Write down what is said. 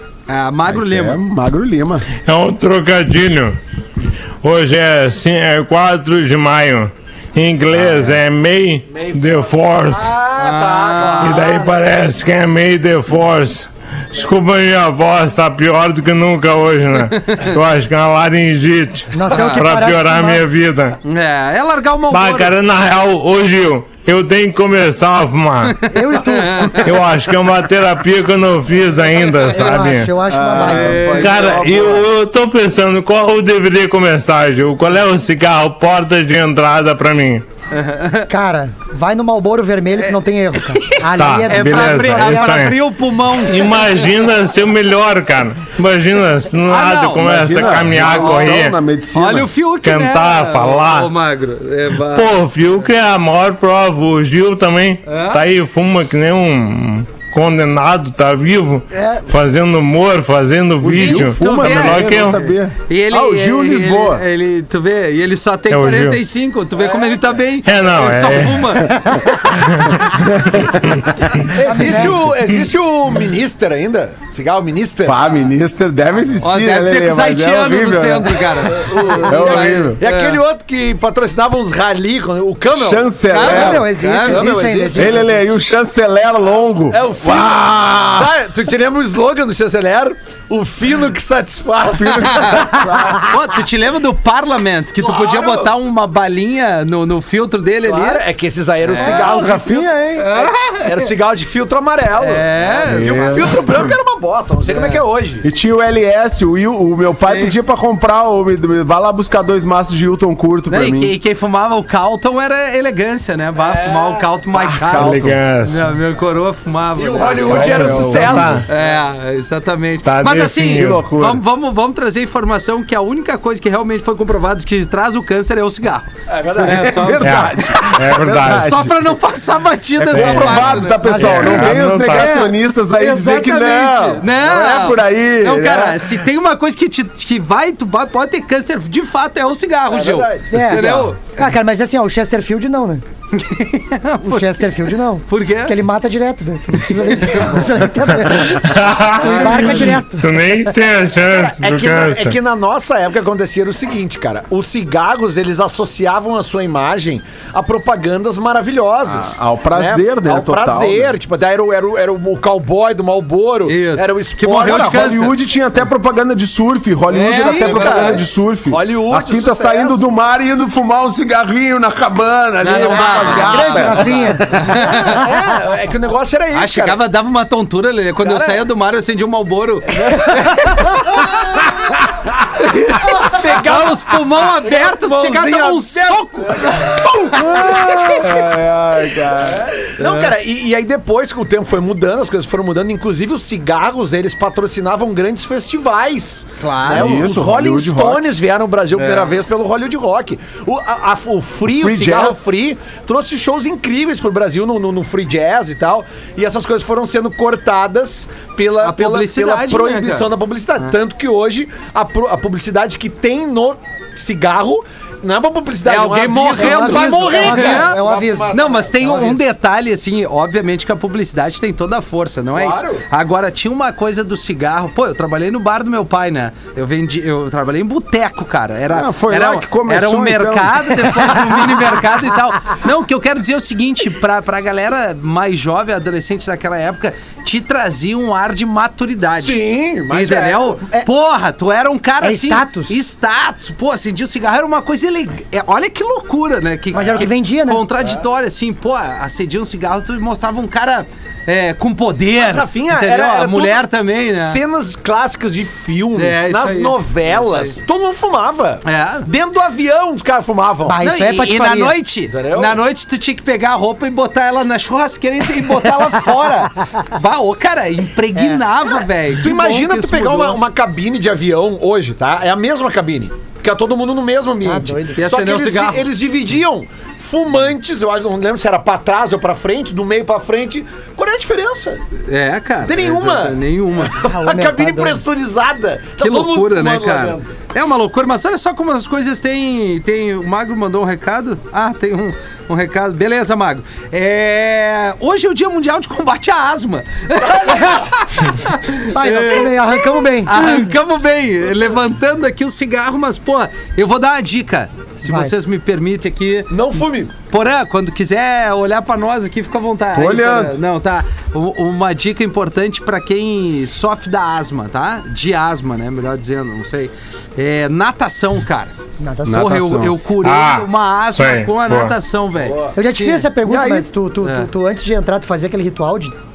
Ah, Magro Isso É Lima. Magro Lima. É um trocadilho. Hoje é, cin- é 4 de maio. Em inglês é May, the Force. Ah, E daí parece que é May the Force. Desculpa aí, a voz tá pior do que nunca hoje, né? Eu acho que é uma laringite. Nós temos que parar pra de piorar a fumar. minha vida. É, é largar o mão. Bah, cara, na real, ô Gil, eu tenho que começar a fumar. Eu e tu. Eu acho que é uma terapia que eu não fiz ainda, Eu sabe? acho, eu acho uma Ah, é. baita. Cara, eu, eu tô pensando qual eu deveria começar, Gil. Qual é o cigarro porta de entrada pra mim? Cara, vai no Malboro Vermelho É. que não tem erro, cara. Ali Tá, é beleza, Pra abrir, é isso pra aí. abrir o pulmão. Imagina ser o melhor, cara. Imagina, se do nada não, começa Imagina, a caminhar, na- correr. Na medicina. Olha o Fiuk, né? Cantar, falar. Ô, Magro. É, ba- Pô, o Fiuk é a maior prova. O Gil também É? tá aí, fuma que nem um condenado, tá vivo, fazendo humor, fazendo vídeo. Tu fuma, vê, é melhor né? que Não eu. sabia. E ele, ah, o Gil ele- Lisboa. Ele, ele- tu vê, e ele só tem É o Gil. 45, tu vê como ele tá bem. É, não, ele só é- fuma. Existe né? o, existe o minister ainda? Cigarro minister? Pá, ministro, deve existir, Ó, né, deve Lelê? ter com Mas é zaitiano no horrível, né? centro, cara. É horrível. E aquele outro que patrocinava uns rally, quando- o Camel. Ah, Chanceler. meu, existe, É, Ah, existe não, ainda. existe. existe. Ei, Lelê, e o chanceler longo. É o fino. Tá, tu te lembra o slogan do chanceler? O fino que satisfaz. Pô, tu te lembra do Parliament, que tu podia botar uma balinha no, no filtro dele Claro, ali? é que esses aí eram Ah, cigarros o de filtro. Rafinha, hein? Era cigarro de filtro amarelo. É, Filtro, filtro branco era uma bosta, não sei como é que é hoje. E tinha o LS, o, Wil- o meu pai pedia pra comprar, o, me- me- vai lá buscar dois maços de Hilton curto Não, pra e, mim. quem, e quem fumava o É. Ah, Calton era elegância, né? Bah, fumar o Calton mais caro. Elegância. Meu, meu coroa fumava. né? E o Hollywood era sucesso. É, exatamente. Tá Mas assim, definido. Que loucura. vamos, vamos, vamos trazer informação que a única coisa que realmente foi comprovada que traz o câncer é o cigarro. É verdade. É, só, Verdade. É, é verdade. só pra não passar batida É essa comprovado, parte. tá, Né? pessoal? É, não vem os não tá. negacionistas aí dizer que não. Exatamente. Não é por aí. Não, né? cara, se tem uma coisa que, te, que vai, tu vai, pode ter câncer de fato, é o cigarro, Gil. verdade. É. Entendeu? Ah, cara, mas assim, ó, o Chesterfield não, né? o Chesterfield não. Por quê? Porque ele mata direto, né? Tu não precisa nem, não precisa nem tentar. Ele marca direto. Tu nem tem a chance É do que, na, é câncer. que na nossa época acontecia o seguinte, cara. Os cigarros, eles associavam a sua imagem a propagandas maravilhosas. Ah, ao prazer, né, Ao total, prazer. Tipo, daí era, o- era, o- era o cowboy do Malboro. Isso. Era o Que esporte. morreu de Cara, câncer. Hollywood tinha até propaganda de surf, Hollywood É, era até sim, propaganda cara. de surf. Hollywood, As pintas sucesso. saindo do mar e indo fumar um cigarrinho na cabana ali, Não, não dá. né, com as gatas. Grande Rafinha. É, é que o negócio era isso, Ah, cara. chegava, dava uma tontura, Lelê. Quando eu saía do mar, eu acendia um malboro. Pegava os pulmão abertos, Mãozinha chegava e dava um aberta. soco. Não, É. cara, e, e aí depois que o tempo foi mudando, as coisas foram mudando, inclusive os cigarros, eles patrocinavam grandes festivais. Claro. É. Né? Os Isso, Rolling Hollywood Stones vieram ao Brasil a primeira vez pelo Hollywood Rock. O, a- a- o Free, o Free cigarro jazz. Free, trouxe shows incríveis pro Brasil no, no- no Free Jazz e tal. E essas coisas foram sendo cortadas pela, A pela, pela publicidade, né, proibição cara? da publicidade. Tanto que hoje a, pro- a publicidade que tem no cigarro não é uma publicidade. É um alguém aviso, morrendo, um vai aviso, morrer, é um aviso. né? É um aviso. Não, mas tem um, um detalhe, assim, obviamente que a publicidade tem toda a força, não é Claro. isso? Agora, tinha uma coisa do cigarro. Pô, eu trabalhei no bar do meu pai, né? Eu vendi, eu trabalhei em boteco, cara. Era, Ah, foi era, lá que começou, era um então. mercado, depois um mini mercado e tal. Não, o que eu quero dizer é o seguinte, pra, pra galera mais jovem, adolescente daquela época, te trazia um ar de maturidade. Sim, mas Entendeu? Porra, tu era um cara É assim. status. Status. Pô, acendia o cigarro era uma coisa elegante. Olha que loucura, né? Que, Mas era o que vendia, né? Contraditório, assim. Pô, acendia um cigarro, tu mostrava um cara é, com poder. Mas, Rafinha, entendeu? era- era A mulher tudo também, né? Cenas clássicas de filmes, É, isso nas aí. novelas, Isso aí. todo mundo fumava. É. Dentro do avião os caras fumavam. Bah, isso Não, é e- e, patifaria. na noite, Entendeu? na noite tu tinha que pegar a roupa e botar ela na churrasqueira e e botar ela fora. Bah, ô, cara, impregnava, velho. Que É. Tu bom imagina que tu isso pegar mudou. uma, uma cabine de avião hoje, tá? É a mesma cabine. Fica todo mundo no mesmo ambiente. doido. Ah, E Só que acender o eles, cigarro. eles dividiam fumantes, eu acho, não lembro se era pra trás ou pra frente, do meio pra frente. Qual é a diferença? É, cara. Tem nenhuma. exata- Nenhuma. né? Ah, o a homem cabine tá doido. pressurizada. Tá Que todo mundo loucura, né, fumando lá cara? dentro. É uma loucura, mas olha só como as coisas têm. Tem, o Magro mandou um recado. Ah, tem um, um recado. Beleza, Magro. É, hoje é o Dia Mundial de Combate à Asma. Ai, nós fomos Ah, então bem, arrancamos bem. Ah, Arrancamos bem, levantando aqui o cigarro, mas, pô, eu vou dar uma dica. Se Vai. vocês me permitem aqui. Não fume. Porã, quando quiser olhar pra nós aqui, fica à vontade. Tô Aí, olhando. Porã. Não, tá. U- Uma dica importante pra quem sofre da asma, tá? De asma, né? Melhor dizendo, não sei. É natação, cara. Nada Nada. só. Porra, eu, Natação. eu curei Ah, uma asma sei. com a Boa. natação, velho. Eu já te fiz essa pergunta, E aí? mas tu, tu, É. tu, tu, antes de entrar, tu fazia aquele ritual de